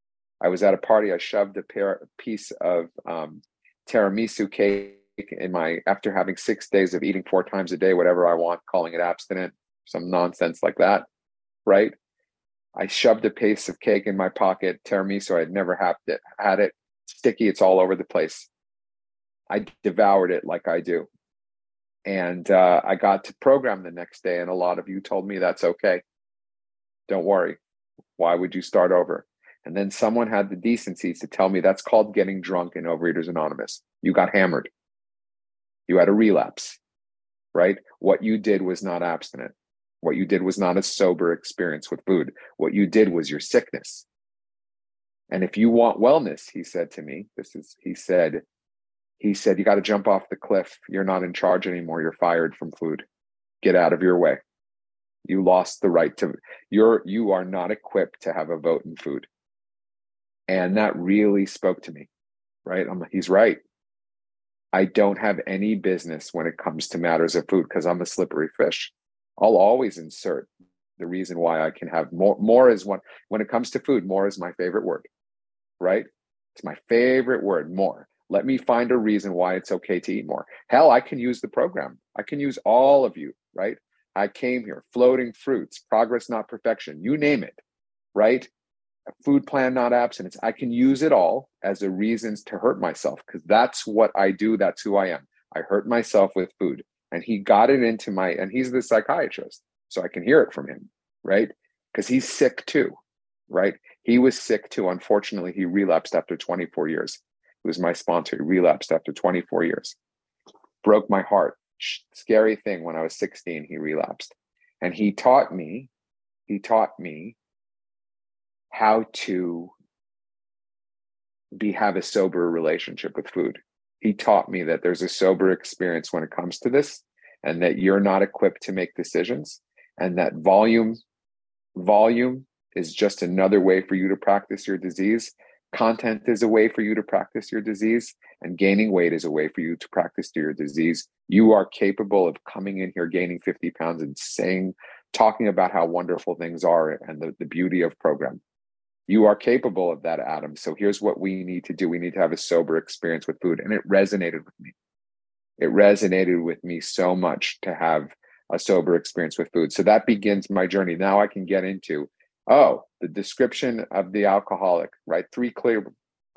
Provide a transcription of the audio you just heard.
I was at a party. I shoved a pair, piece of um, tiramisu cake in my, after having six days of eating four times a day, whatever I want, calling it abstinent, some nonsense like that, right? I shoved a piece of cake in my pocket, tiramisu. I had never had it, had it sticky. It's all over the place. I devoured it like I do and uh, I got to program the next day, and a lot of you told me that's okay. Don't worry. Why would you start over? And then someone had the decency to tell me that's called getting drunk in Overeaters Anonymous. You got hammered. You had a relapse, right? What you did was not abstinent. What you did was not a sober experience with food. What you did was your sickness. And if you want wellness, he said to me, this is, he said, he said, You got to jump off the cliff. You're not in charge anymore. You're fired from food. Get out of your way. You lost the right to you're you are not equipped to have a vote in food. And that really spoke to me. Right? I'm he's right. I don't have any business when it comes to matters of food because I'm a slippery fish. I'll always insert the reason why I can have more. More is one when it comes to food, more is my favorite word. Right? It's my favorite word, more. Let me find a reason why it's okay to eat more. Hell, I can use the program. I can use all of you, right? I came here, floating fruits, progress, not perfection, you name it, right? A food plan, not abstinence. I can use it all as a reasons to hurt myself because that's what I do. That's who I am. I hurt myself with food. And he got it into my, and he's the psychiatrist. so I can hear it from him, right? Because he's sick too, right? He was sick too. Unfortunately, he relapsed after 24 years. He was my sponsor. He relapsed after 24 years. Broke my heart. Scary thing when I was 16, he relapsed. And he taught me, he taught me how to be have a sober relationship with food. He taught me that there's a sober experience when it comes to this and that you're not equipped to make decisions and that volume volume is just another way for you to practice your disease. Content is a way for you to practice your disease and gaining weight is a way for you to practice your disease. You are capable of coming in here gaining 50 pounds and saying talking about how wonderful things are and the, the beauty of program you are capable of that adam. So here's what we need to do. We need to have a sober experience with food. And it resonated with me. It resonated with me so much to have a sober experience with food. So that begins my journey. Now i can get into oh the description of the alcoholic right? Three clear